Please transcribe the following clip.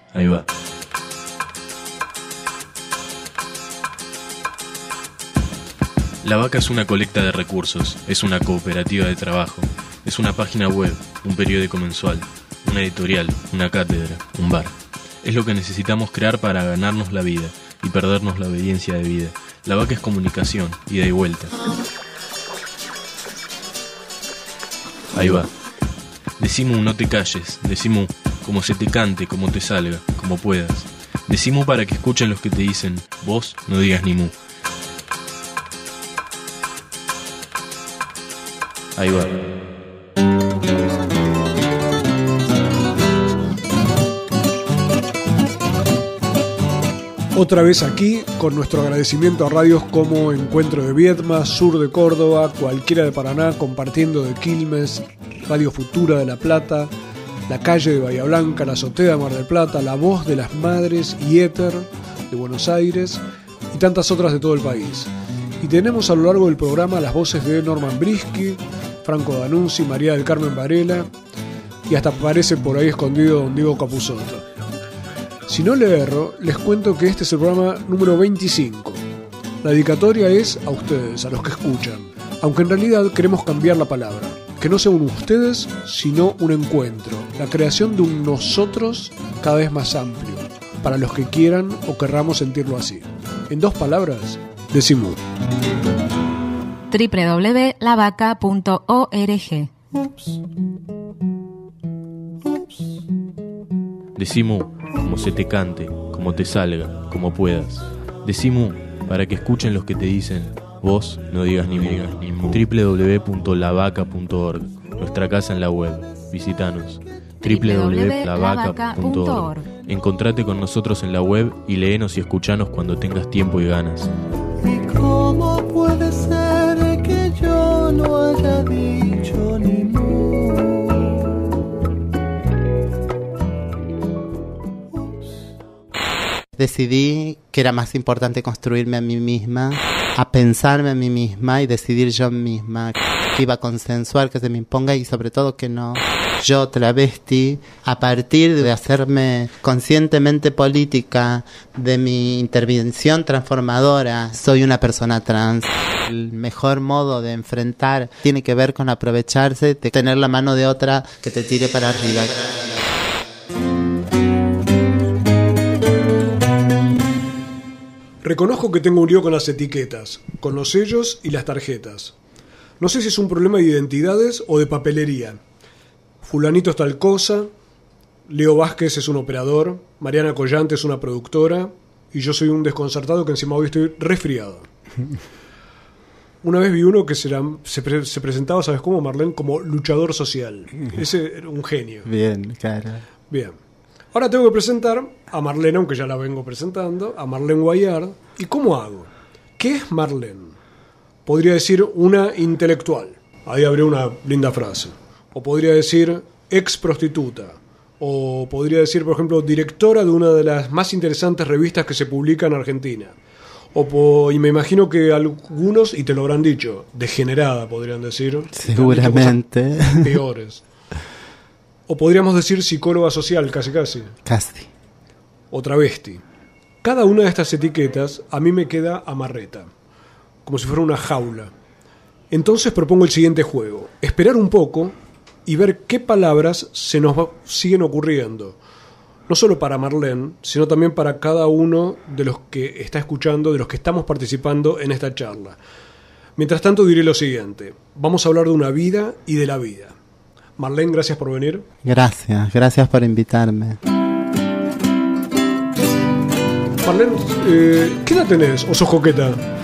Ahí va. La Vaca es una colecta de recursos, es una cooperativa de trabajo, es una página web, un periódico mensual, una editorial, una cátedra, un bar. Es lo que necesitamos crear para ganarnos la vida y perdernos la obediencia de vida. La Vaca es comunicación, ida y vuelta. Ahí va. Decimu, no te calles. Decimu, como se te cante, como te salga, como puedas. Decimu para que escuchen los que te dicen, vos no digas ni mu. Ahí va. Otra vez aquí, con nuestro agradecimiento a radios como Encuentro de Viedma, Sur de Córdoba, cualquiera de Paraná, compartiendo de Quilmes, Radio Futura de La Plata, La Calle de Bahía Blanca, La Azotea de Mar del Plata, La Voz de las Madres y Éter de Buenos Aires y tantas otras de todo el país. Y tenemos a lo largo del programa las voces de Norman Brisky, Franco Danunzi, María del Carmen Varela y hasta aparece por ahí escondido don Diego Capusotto. Si no le erro, les cuento que este es el programa número 25. La dedicatoria es a ustedes, a los que escuchan, aunque en realidad queremos cambiar la palabra. Que no sea un ustedes, sino un encuentro, la creación de un nosotros cada vez más amplio, para los que quieran o querramos sentirlo así. En dos palabras, decimos. www.lavaca.org Decimu, como se te cante, como te salga, como puedas. Decimu para que escuchen los que te dicen, vos no digas ni mu. www.lavaca.org, nuestra casa en la web. Visítanos. www.lavaca.org. Encontrate con nosotros en la web y léenos y escuchanos cuando tengas tiempo y ganas. ¿Y cómo puede ser que yo no haya dicho ni mu? Decidí que era más importante construirme a mí misma, a pensarme a mí misma y decidir yo misma que iba a consensuar que se me imponga y sobre todo que no. Yo travesti a partir de hacerme conscientemente política de mi intervención transformadora soy una persona trans. El mejor modo de enfrentar tiene que ver con aprovecharse de tener la mano de otra que te tire para arriba Reconozco que tengo un lío con las etiquetas, con los sellos y las tarjetas. No sé si es un problema de identidades o de papelería. Fulanito es tal cosa, Leo Vázquez es un operador, Mariana Collante es una productora y yo soy un desconcertado que encima hoy estoy resfriado. Una vez vi uno que se, era- se pre- se presentaba, ¿sabes cómo, Marlene? Como luchador social. Ese era un genio. bien claro Bien. Ahora tengo que presentar a Marlene, aunque ya la vengo presentando, a Marlene Guayard. ¿Y cómo hago? ¿Qué es Marlene? Podría decir una intelectual. Ahí habría una linda frase. O podría decir ex prostituta. O podría decir, por ejemplo, directora de una de las más interesantes revistas que se publica en Argentina. O po- y me imagino que algunos, y te lo habrán dicho, degenerada podrían decir. Seguramente Peores. O podríamos decir psicóloga social, casi casi. casi O travesti. Cada una de estas etiquetas a mí me queda amarreta. Como si fuera una jaula. Entonces propongo el siguiente juego. Esperar un poco y ver qué palabras se nos va- siguen ocurriendo. No solo para Marlene, sino también para cada uno de los que está escuchando, de los que estamos participando en esta charla. Mientras tanto diré lo siguiente. Vamos a hablar de una vida y de la vida. Marlene, gracias por venir. gracias gracias por invitarme Marlene, eh, ¿qué edad tenés? ¿O sos coqueta?